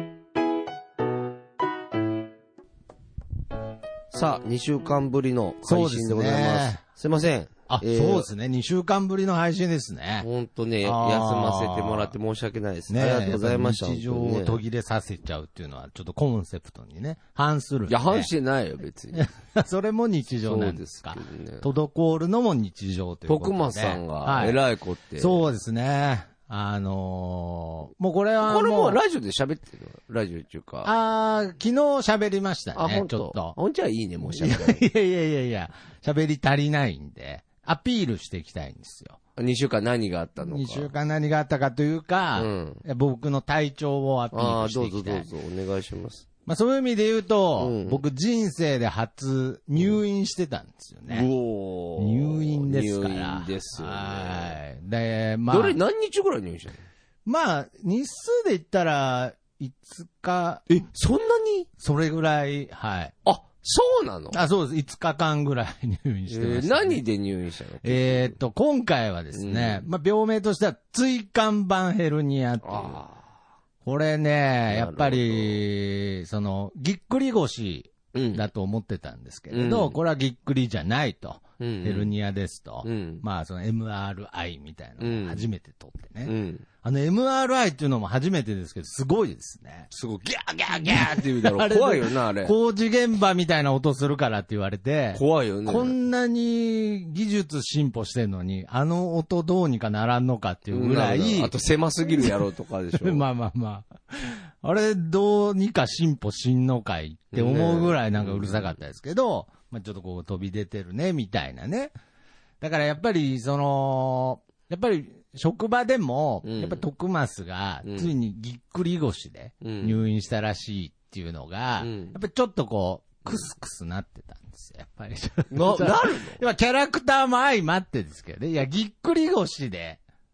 さあ、2週間ぶりの配信でございます。そうですすいねません。あ、えーそうですね。2週間ぶりの配信ですね。ほんとね、休あーませてもらって申し訳ないです。ねありがとうございました。やっぱ日常本を当に途ね切れさせちゃうっていうのは、ちょっとコンセプトにね、反するんいで、や、反してないよ、別に。 それも日常なんですかそうですけどね。滞るのも日常ということ徳で。松さんがは、い偉い子って。う。そうですね。あのーもうこれはもこう。れもうラジオで喋ってるのラジオっていうか。あー昨日喋りましたあ、ほねん、ちょっとと。。ほんじゃいいね、もうい喋やらない いやいやいやいや、喋り足りないんで、アピールしていきたいんですよ。 2週間何があったのか。 2週間何があったかというか、うん僕の体調をアピーああルしー、どてういぞどきたうい。ぞ、お願いします。まあ、そういう意味で言うと、うん僕人生で初入院してたんですよね。おー入院ですから。入院ですよね。はい。で、まあ、どれ何日ぐらい入院したのまあ、日数で言ったら、5日、え、そんなにそれぐらい、はい。あ、そうなのあ、そうです。5日間ぐらい入院えしてまーした、ね何で入院したのえーっと、今回はですね、まあ、病名としては、椎間板ヘルニアっていう。あこれね、なるやほっどぱり、その、ぎっくり腰あ。うん。だと思ってたんですけれど、うんこれはぎっくりじゃないと。うんヘルニアですと。うんまあ、その MRI みたいなのを初めて取ってね。うん。あの MRI っていうのも初めてですけど、すごいですね。すごい、ギャーギャーギャーって言うだろ。怖いよな、あれ。工事現場みたいな音するからって言われて、怖いよね。こんなに技術進歩してるのに、あの音どうにかならんのかっていうぐらい、なるほどあと狭すぎるやろと かでしょ。まあまあまあ、あれどうにか進歩しんのかいって思うぐらいなんかうるさかったですけど、まあちょっとこう飛び出てるね、みたいなね。だからやっぱり、その、やっぱり職場でも、うんやっぱ徳松がうんついにぎっくり腰でうん入院したらしいっていうのが、うんやっぱりちょっとこう、クスクスなってたんですよ、やっぱり。な、な る今、キャラクターも相まってですけどね。いや、ぎっくり腰で。